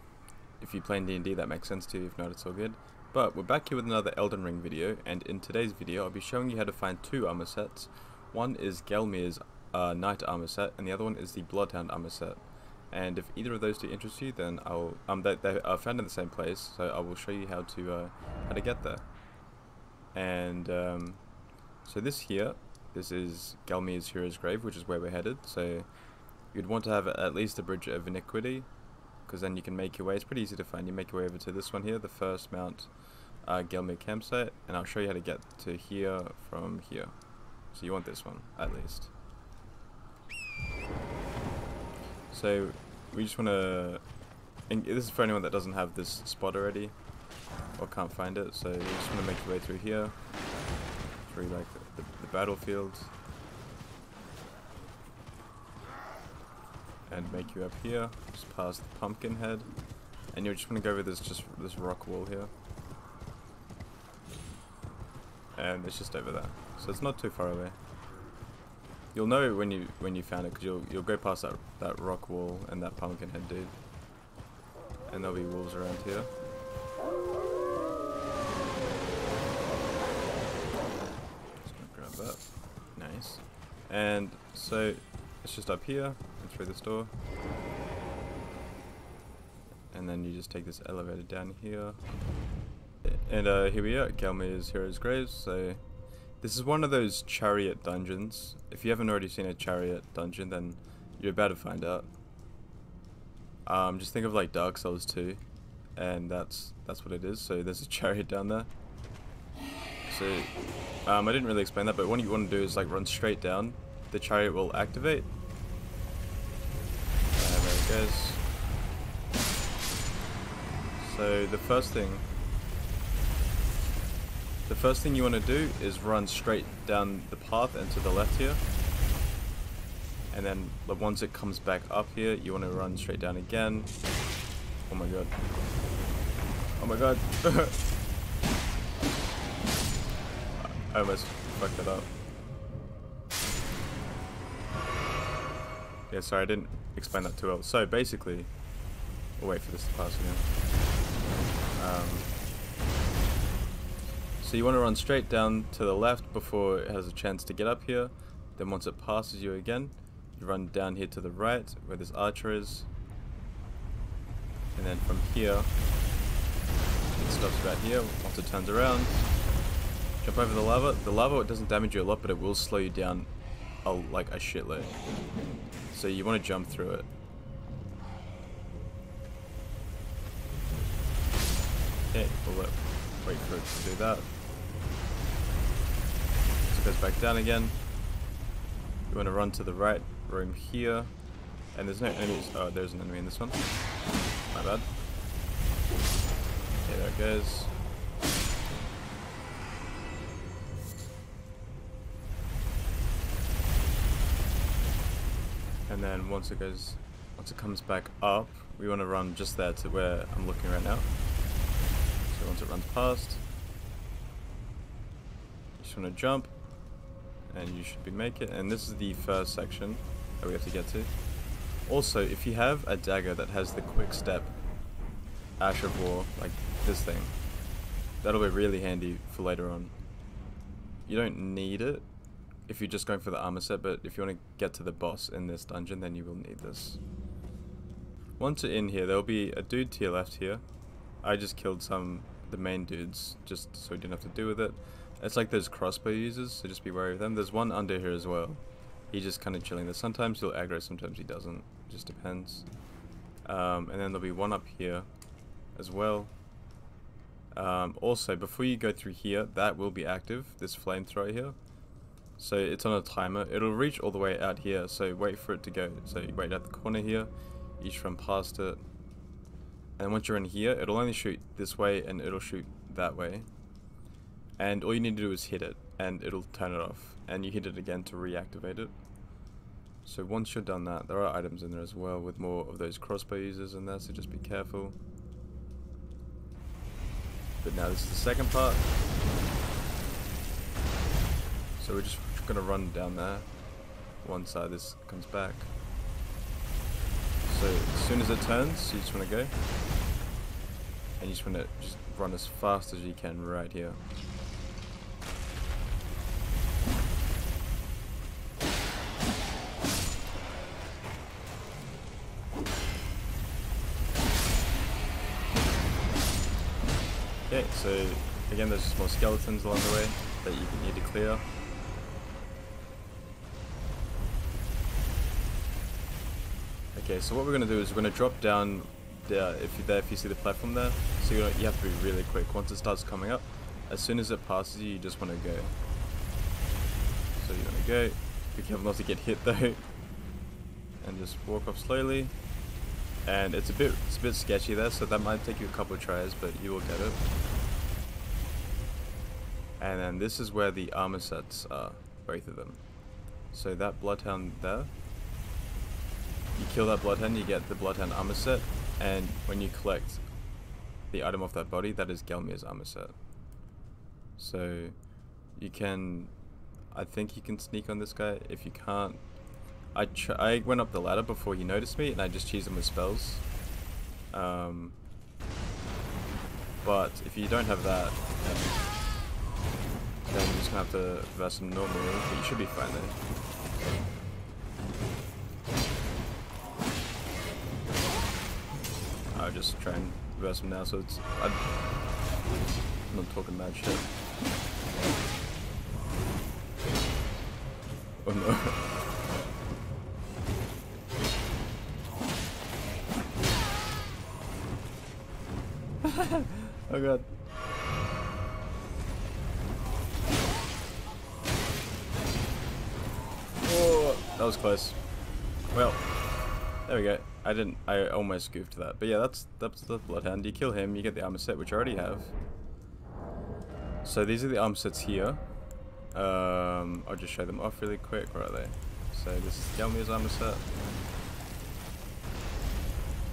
if you play in D&D, that makes sense to you. If not, it's all good. But we're back here with another Elden Ring video, and in today's video, I'll be showing you how to find two armor sets. One is Gelmir's uh, Knight armor set, and the other one is the Bloodhound armor set. And if either of those two interest you, then I'll um they, they are found in the same place, so I will show you how to uh, how to get there. And um, so this here, this is Gelmir's Hero's Grave, which is where we're headed. So you'd want to have at least a Bridge of Iniquity, because then you can make your way. It's pretty easy to find. You make your way over to this one here, the first Mount uh, campsite, and I'll show you how to get to here from here. So you want this one, at least. So we just want to... This is for anyone that doesn't have this spot already, or can't find it, so you just want to make your way through here, through like the, the, and make you up here, just past the pumpkin head, and you're just to go over this just this rock wall here, and it's just over there, so it's not too far away. You'll know when you when you found it because you'll you'll go past that that rock wall and that pumpkin head dude, and there'll be wolves around here. And so it's just up here and through this door. And then you just take this elevator down here. And uh, here we are at Gelmir's Heroes Graves. So this is one of those chariot dungeons. If you haven't already seen a chariot dungeon, then you're about to find out. Um, just think of like Dark Souls 2, and that's that's what it is. So there's a chariot down there. So um, I didn't really explain that, but what you want to do is like run straight down. The chariot will activate. And there it goes. So the first thing the first thing you want to do is run straight down the path and to the left here. And then once it comes back up here, you want to run straight down again. Oh my god. Oh my god. I almost fucked it up. Yeah, sorry, I didn't explain that too well. So basically, we'll wait for this to pass again. Um, so you want to run straight down to the left before it has a chance to get up here. Then once it passes you again, you run down here to the right where this archer is. And then from here, it stops about here once it turns around. Jump over the lava. The lava it doesn't damage you a lot, but it will slow you down a, like a shitload. So you want to jump through it. Okay, we'll wait for it to do that It goes back down again. You want to run to the right room here. And there's no enemies. Oh, there's an enemy in this one. My bad. Okay, there it goes. And then once it goes, once it comes back up, we want to run just there to where I'm looking right now. So once it runs past, you just want to jump, and you should be make it. And this is the first section that we have to get to. Also, if you have a dagger that has the quick step Ash of War, like this thing, that'll be really handy for later on. You don't need it if you're just going for the armor set, but if you want to get to the boss in this dungeon, then you will need this. Once you're in here, there'll be a dude to your left here. I just killed some the main dudes, just so we didn't have to deal with it. It's like those crossbow users, so just be wary of them. There's one under here as well. He's just kind of chilling there. Sometimes he'll aggro, sometimes he doesn't. It just depends. Um, and then there'll be one up here as well. Um, also, before you go through here, that will be active, this flamethrower here. So it's on a timer. It'll reach all the way out here, so wait for it to go. So you wait at the corner here, just run past it. And once you're in here, it'll only shoot this way and it'll shoot that way and all you need to do is hit it and it'll turn it off and you hit it again to reactivate it so once you're done that there are items in there as well with more of those crossbow users in there so just be careful but now this is the second part so we're just gonna run down there. One side uh, this comes back. So as soon as it turns, you just wanna go. And you just wanna just run as fast as you can right here. Okay, so again there's just more skeletons along the way that you need to clear. Okay, so what we're gonna do is we're gonna drop down there if you there if you see the platform there. So you you have to be really quick. Once it starts coming up, as soon as it passes you, you just want to go. So you want to go. Be careful not to get hit though, and just walk off slowly. And it's a bit it's a bit sketchy there, so that might take you a couple of tries, but you will get it. And then this is where the armor sets are, both of them. So that bloodhound there, you kill that bloodhound, you get the bloodhound armor set, and when you collect the item off that body, that is Gelmir's armor set. So you can, I think you can sneak on this guy. If you can't, I I went up the ladder before he noticed me, and I just cheesed him with spells. Um, but if you don't have that, then, then you're just gonna have to verse him normally. But you should be fine there. Just try and verse him now, so it's I'm not talking mad shit. Oh no. oh god. Oh, that was close. Well, there we go. I didn't. I almost goofed that. But yeah, that's that's the Bloodhound. You kill him, you get the armor set, which I already have. So these are the armor sets here. Um, I'll just show them off really quick. Where are they? So this is Gelmir's armor set.